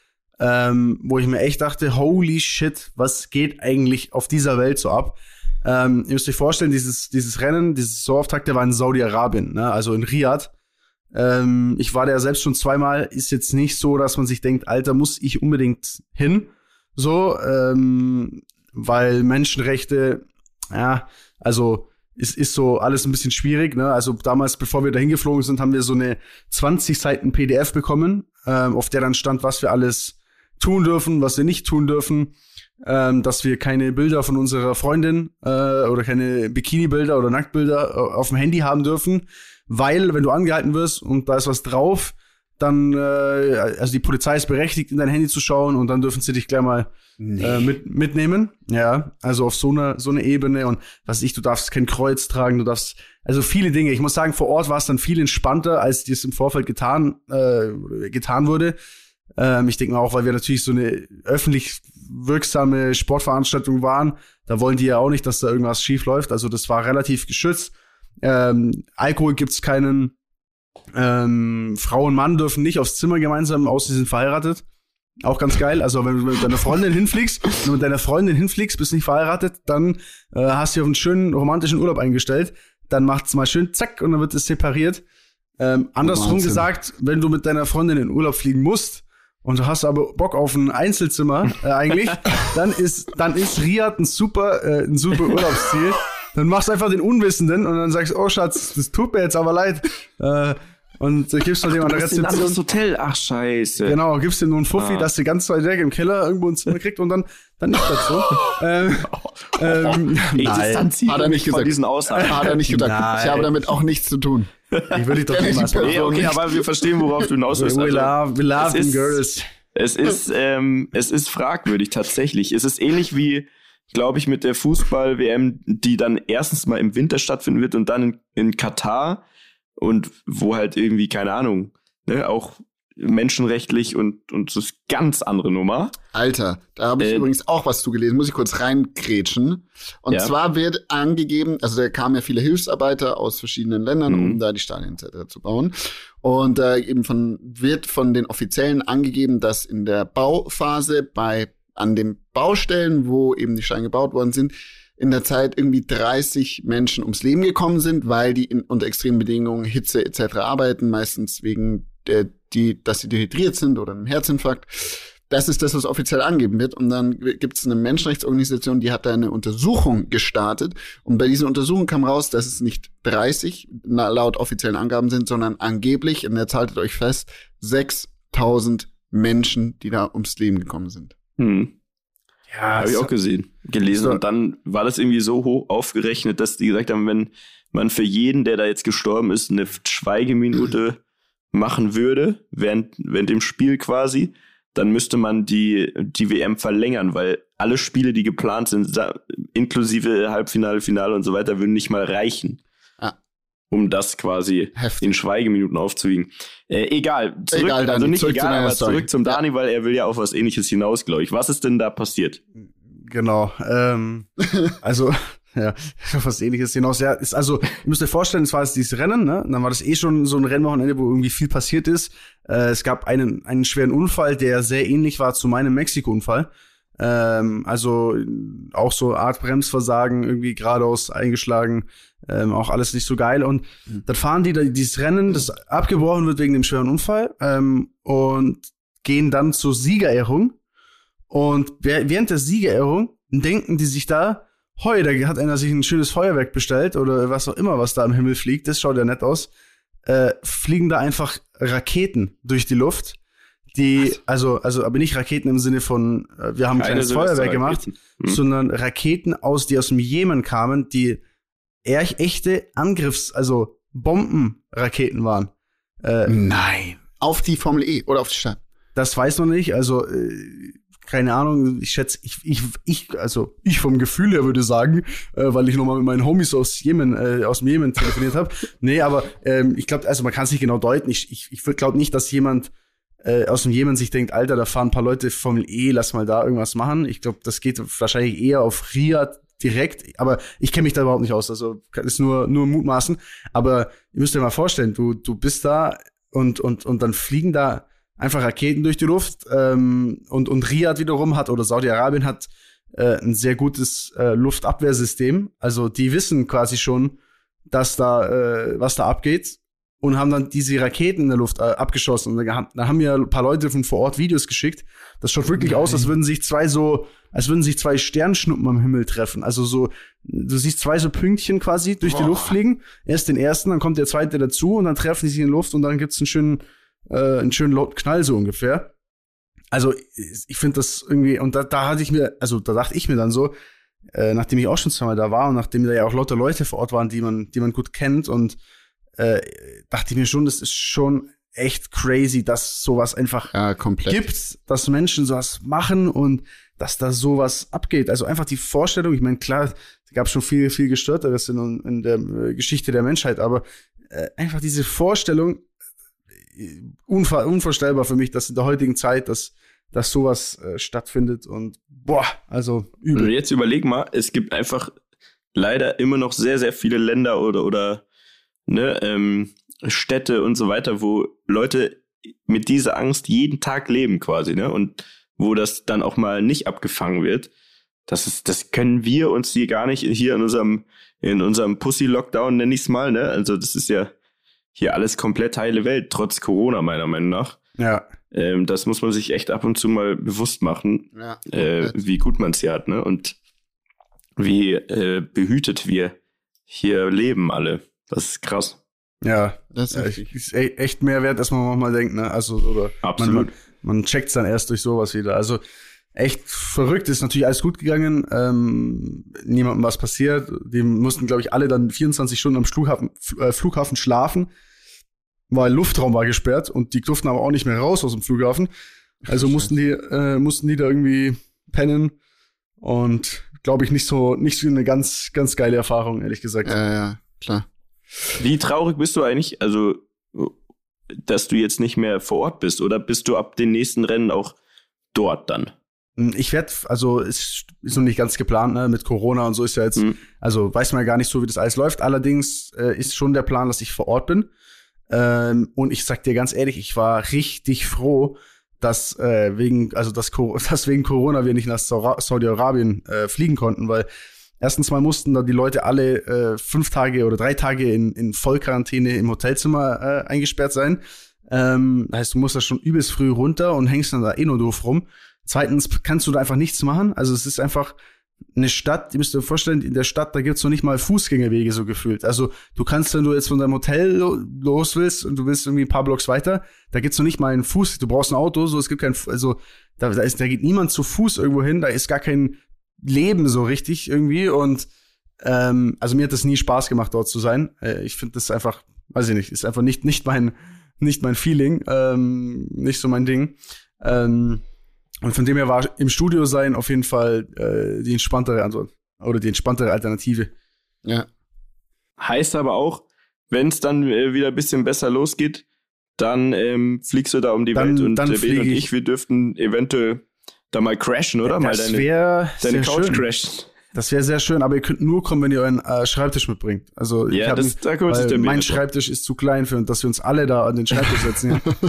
ähm, wo ich mir echt dachte, holy shit, was geht eigentlich auf dieser Welt so ab? Ähm, ihr müsst euch vorstellen, dieses, dieses Rennen, dieses Saisonauftakt, der war in Saudi-Arabien, ne? also in Riyadh. Ähm, ich war da ja selbst schon zweimal, ist jetzt nicht so, dass man sich denkt, Alter, muss ich unbedingt hin. So, ähm, weil Menschenrechte, ja, also ist, ist so alles ein bisschen schwierig. Ne? Also damals, bevor wir da hingeflogen sind, haben wir so eine 20 Seiten PDF bekommen, ähm, auf der dann stand, was wir alles tun dürfen, was wir nicht tun dürfen ähm, dass wir keine Bilder von unserer Freundin äh, oder keine Bikini-Bilder oder Nacktbilder äh, auf dem Handy haben dürfen, weil wenn du angehalten wirst und da ist was drauf, dann äh, also die Polizei ist berechtigt, in dein Handy zu schauen und dann dürfen sie dich gleich mal nee. äh, mit, mitnehmen. Ja, also auf so einer so eine Ebene und was ich, du darfst kein Kreuz tragen, du darfst also viele Dinge. Ich muss sagen, vor Ort war es dann viel entspannter, als das im Vorfeld getan äh, getan wurde. Ähm, ich denke mal auch, weil wir natürlich so eine öffentlich wirksame Sportveranstaltung waren. Da wollen die ja auch nicht, dass da irgendwas schief läuft. Also das war relativ geschützt. Ähm, Alkohol gibt's keinen. Ähm, Frau und Mann dürfen nicht aufs Zimmer gemeinsam, außer sie sind verheiratet. Auch ganz geil. Also wenn du mit deiner Freundin hinfliegst, wenn du mit deiner Freundin hinfliegst, bist nicht verheiratet, dann äh, hast du auf einen schönen romantischen Urlaub eingestellt. Dann macht's mal schön zack und dann wird es separiert. Ähm, andersrum Wahnsinn. gesagt, wenn du mit deiner Freundin in Urlaub fliegen musst, und du hast aber Bock auf ein Einzelzimmer äh, eigentlich, dann ist dann ist Riyadh ein super äh, ein super Urlaubsziel. Dann machst du einfach den Unwissenden und dann sagst oh Schatz, das tut mir jetzt aber leid. Äh, und äh, gibst du dem an der Rezeption. Das Hotel, ach scheiße. Genau, gibst dir nur einen Fuffi, ah. dass du ganz weit weg im Keller irgendwo ein Zimmer kriegt und dann, dann ist das so. ähm, ähm, nein. Hat er nicht gesagt. Diesen Aussagen. Hat er nicht gedacht. Nein. Ich habe damit auch nichts zu tun. Ich würde dich doch nicht mal nee, Okay, aber wir verstehen, worauf du hinaus willst. We also, love, we love ist, girls. Es ist, ähm, es ist fragwürdig tatsächlich. Es ist ähnlich wie, glaube ich, mit der Fußball-WM, die dann erstens mal im Winter stattfinden wird und dann in, in Katar und wo halt irgendwie, keine Ahnung, ne, auch menschenrechtlich und, und so ist ganz andere Nummer. Alter, da habe ich äh, übrigens auch was zugelesen, muss ich kurz reingrätschen. Und ja. zwar wird angegeben, also da kamen ja viele Hilfsarbeiter aus verschiedenen Ländern, mhm. um da die Stadien etc. zu bauen. Und äh, eben von, wird von den Offiziellen angegeben, dass in der Bauphase bei an den Baustellen, wo eben die Steine gebaut worden sind, in der Zeit irgendwie 30 Menschen ums Leben gekommen sind, weil die in, unter extremen Bedingungen, Hitze etc. arbeiten, meistens wegen der, die, dass sie dehydriert sind oder einem Herzinfarkt. Das ist das, was offiziell angegeben wird. Und dann gibt es eine Menschenrechtsorganisation, die hat da eine Untersuchung gestartet. Und bei dieser Untersuchung kam raus, dass es nicht 30 laut offiziellen Angaben sind, sondern angeblich, und jetzt haltet euch fest, 6000 Menschen, die da ums Leben gekommen sind. Hm. Ja, habe ich auch gesehen, gelesen. So. Und dann war das irgendwie so hoch aufgerechnet, dass die gesagt haben, wenn man für jeden, der da jetzt gestorben ist, eine Schweigeminute machen würde, während, während dem Spiel quasi, dann müsste man die, die WM verlängern, weil alle Spiele, die geplant sind, inklusive Halbfinale, Finale und so weiter, würden nicht mal reichen. Ah. um das quasi Heftig. in Schweigeminuten aufzuwiegen. Äh, egal, zurück, Egal, Dani, also nicht zurück zu egal, aber Story. zurück zum Ja. Dani, weil er will ja auf was ähnliches hinaus, glaube ich. Was ist denn da passiert? Genau. Ähm, also, ja, was ähnliches hinaus. Ja, ist also, ihr müsst euch vorstellen, es war jetzt dieses Rennen, ne? Und dann war das eh schon so ein Rennwochenende, wo irgendwie viel passiert ist. Äh, es gab einen, einen schweren Unfall, der sehr ähnlich war zu meinem Mexiko-Unfall. Ähm, also auch so Art Bremsversagen, irgendwie geradeaus eingeschlagen, ähm, auch alles nicht so geil. Und dann fahren die da dieses Rennen, das abgebrochen wird wegen dem schweren Unfall, ähm, und gehen dann zur Siegerehrung. Und während der Siegerehrung denken die sich da, heu, da hat einer sich ein schönes Feuerwerk bestellt oder was auch immer, was da am Himmel fliegt, das schaut ja nett aus, äh, fliegen da einfach Raketen durch die Luft. Die, also, also, aber nicht Raketen im Sinne von, äh, wir haben ein kleines Feuerwerk gemacht. Hm. sondern Raketen aus, die aus dem Jemen kamen, die eher echte Angriffs-, also Bombenraketen waren. Äh, Nein. Auf die Formel E oder auf die Stadt. das weiß man nicht. Also, äh, keine Ahnung, ich schätze, ich, ich, ich, also ich vom Gefühl her würde sagen, äh, weil ich nochmal mit meinen Homies aus Jemen, äh, aus dem Jemen telefoniert habe. Nee, aber ähm, ich glaube, also man kann es nicht genau deuten. Ich, ich, ich glaube nicht, dass jemand äh, aus dem Jemen sich denkt, Alter, da fahren ein paar Leute Formel E, lass mal da irgendwas machen. Ich glaube, das geht wahrscheinlich eher auf Riyadh direkt, aber ich kenne mich da überhaupt nicht aus, also ist nur nur mutmaßen, aber ihr müsst euch mal vorstellen, du du bist da und und und dann fliegen da einfach Raketen durch die Luft ähm, und und Riyadh wiederum hat oder Saudi-Arabien hat äh, ein sehr gutes äh, Luftabwehrsystem, also die wissen quasi schon, dass da äh, was da abgeht und haben dann diese Raketen in der Luft äh, abgeschossen. Und da, da haben mir ein paar Leute von vor Ort Videos geschickt. Das schaut wirklich aus, als würden sich zwei so, als würden sich zwei Sternschnuppen am Himmel treffen. Also so, du siehst zwei so Pünktchen quasi durch die Boah. Luft fliegen. Erst den ersten, dann kommt der zweite dazu und dann treffen die sich in die Luft und dann gibt's einen schönen, äh, einen schönen lauten Knall so ungefähr. Also ich finde das irgendwie, und da, da hatte ich mir, also da dachte ich mir dann so, äh, nachdem ich auch schon zweimal da war und nachdem da ja auch lauter Leute vor Ort waren, die man, die man gut kennt und äh, dachte ich mir schon, das ist schon echt crazy, dass sowas einfach Ja, komplett. gibt, dass Menschen sowas machen und dass da sowas abgeht. Also einfach die Vorstellung, ich meine, klar, es gab schon viel, viel Gestörteres in, in der äh, Geschichte der Menschheit, aber äh, einfach diese Vorstellung, unver unvorstellbar für mich, dass in der heutigen Zeit, dass, dass sowas äh, stattfindet und boah, also übel. jetzt überleg mal, es gibt einfach leider immer noch sehr, sehr viele Länder oder, oder ne, ähm, Städte und so weiter, wo Leute mit dieser Angst jeden Tag leben quasi, ne? Und wo das dann auch mal nicht abgefangen wird. Das ist, das können wir uns hier gar nicht hier in unserem, in unserem Pussy-Lockdown, nenn ich's mal, ne? Also das ist ja hier alles komplett heile Welt, trotz Corona, meiner Meinung nach. Ja, Ähm, das muss man sich echt ab und zu mal bewusst machen, Ja, äh, wie gut man es hier hat, ne? Und wie äh, behütet wir hier leben alle. Das ist krass. ja, das ist ist e- echt mehr wert, als man manchmal denkt, ne? Also, oder Absolut. Man, man checkt's dann erst durch sowas wieder. Also echt verrückt, ist natürlich alles gut gegangen. Ähm, niemandem was passiert. Die mussten, glaube ich, alle dann 24 Stunden am Flughafen, äh, Flughafen schlafen, weil Luftraum war gesperrt und die durften aber auch nicht mehr raus aus dem Flughafen. Also Scheiße. mussten die, äh, mussten die da irgendwie pennen und glaube ich nicht so nicht so eine ganz ganz geile Erfahrung ehrlich gesagt. Ja, ja, klar. Wie traurig bist du eigentlich? Also, dass du jetzt nicht mehr vor Ort bist oder bist du ab den nächsten Rennen auch dort dann? Ich werde, also es ist noch nicht ganz geplant, ne? Mit Corona und so ist ja jetzt, Mhm. also weiß man ja gar nicht so, wie das alles läuft. Allerdings äh, ist schon der Plan, dass ich vor Ort bin. Ähm, und ich sag dir ganz ehrlich, ich war richtig froh, dass äh, wegen, also dass, dass wegen Corona wir nicht nach Saudi-Arabien äh, fliegen konnten, weil erstens mal mussten da die Leute alle äh, fünf Tage oder drei Tage in, in Vollquarantäne im Hotelzimmer äh, eingesperrt sein. Ähm, heißt, du musst da schon übelst früh runter und hängst dann da eh nur doof rum. Zweitens kannst du da einfach nichts machen. Also es ist einfach eine Stadt, ihr müsst euch vorstellen, in der Stadt, da gibt's noch nicht mal Fußgängerwege so gefühlt. Also du kannst, wenn du jetzt von deinem Hotel lo los willst und du willst irgendwie ein paar Blocks weiter, da gibt's noch nicht mal einen Fuß, du brauchst ein Auto, so es gibt kein, also da, da, ist, da geht niemand zu Fuß irgendwo hin, da ist gar kein Leben so richtig irgendwie und ähm, also mir hat das nie Spaß gemacht, dort zu sein. Äh, ich finde das einfach, weiß ich nicht, ist einfach nicht, nicht mein, nicht mein Feeling, ähm, nicht so mein Ding. Ähm, und von dem her war im Studio sein auf jeden Fall äh, die entspanntere Antwort. Oder die entspanntere Alternative. Ja. Heißt aber auch, wenn es dann äh, wieder ein bisschen besser losgeht, dann ähm, fliegst du da um die Dann- Welt und dann der Ben und ich, wir dürften eventuell da mal crashen, oder? mal das deine, deine Couch schön. crashen. Das wäre sehr schön, aber ihr könnt nur kommen, wenn ihr euren äh, Schreibtisch mitbringt. Also ich Ja, hab das, da sich weil mein. Schreibtisch ist zu klein für dass wir uns alle da an den Schreibtisch setzen.